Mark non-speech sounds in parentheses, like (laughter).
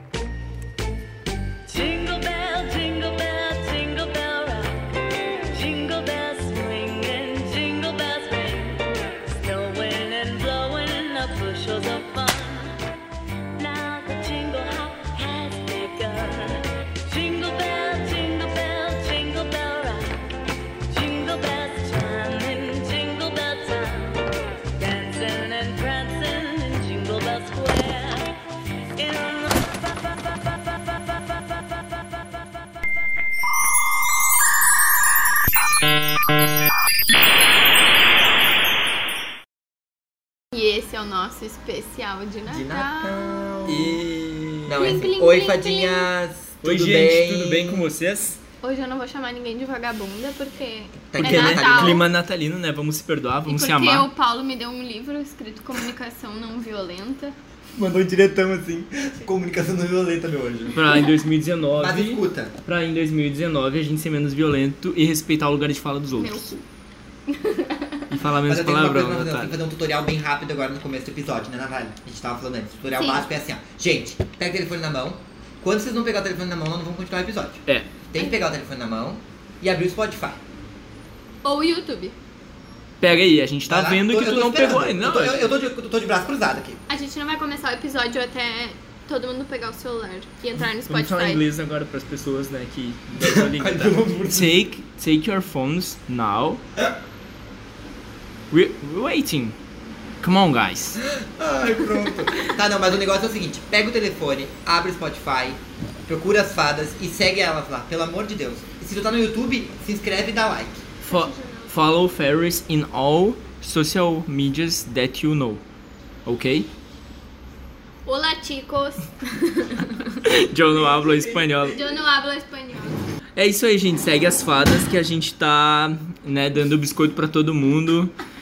Ah, Jingle bell, jingle bell, jingle bell rock. Jingle bells swing and jingle bells ring. Snowing and blowing in the bushels of fun. Now the jingle hop has begun. Jingle bell, jingle bell, jingle bell rock. Jingle bells chime in jingle bell time. Dancing and prancing in Jingle Bell Square. In a E esse é o nosso especial de Natal. De Natal. E. Não, é Plim, assim. plim, Oi, plim, fadinhas. Oi, tudo gente, bem? tudo bem com vocês? Hoje eu não vou chamar ninguém de vagabunda porque, Tá é aqui, né? Natal. Clima natalino, né? Vamos se perdoar, e vamos se porque amar. o Paulo me deu um livro escrito Comunicação Não Violenta. Mandou um diretão assim. Comunicação não violenta, meu anjo. Pra em 2019. Mas escuta. Pra em 2019 a gente ser menos violento e respeitar o lugar de fala dos Meu outros. cu. E falar Mas menos eu tenho uma palavrão, né, coisa pra fazer, eu tenho que Natália. fazer um tutorial bem rápido agora no começo do episódio, né, Natália? A gente tava falando antes. O tutorial Sim. básico é assim, ó. Gente, pega o telefone na mão. Quando vocês não pegar o telefone na mão, nós não vamos continuar o episódio. É. Tem que pegar o telefone na mão e abrir o Spotify. Ou o YouTube. Pega aí, a gente tá Vai lá. vendo Tô- que eu tu tô não é. esperando. pegou ainda. Eu tô, eu, eu tô de, eu tô de braço cruzado aqui. A gente não vai começar o episódio até todo mundo pegar o celular e entrar no é? Vamos falar Spotify. inglês agora pras pessoas, né, (laughs) que não são língua, tá? Take, take your phones now. We're waiting. Come on, guys. Ai, pronto. tá, não, mas o negócio é o seguinte: pega o telefone, abre o Spotify, procura as fadas e segue elas lá, pelo amor de Deus. E se tu tá no YouTube, se inscreve e dá like. Fo- follow Ferris in all social medias that you know. Ok? (laughs) Olá, chicos. Joe não hablo espanhol. Eu não hablo espanhol. É isso aí, gente. Segue as fadas que a gente tá, né, dando biscoito pra todo mundo.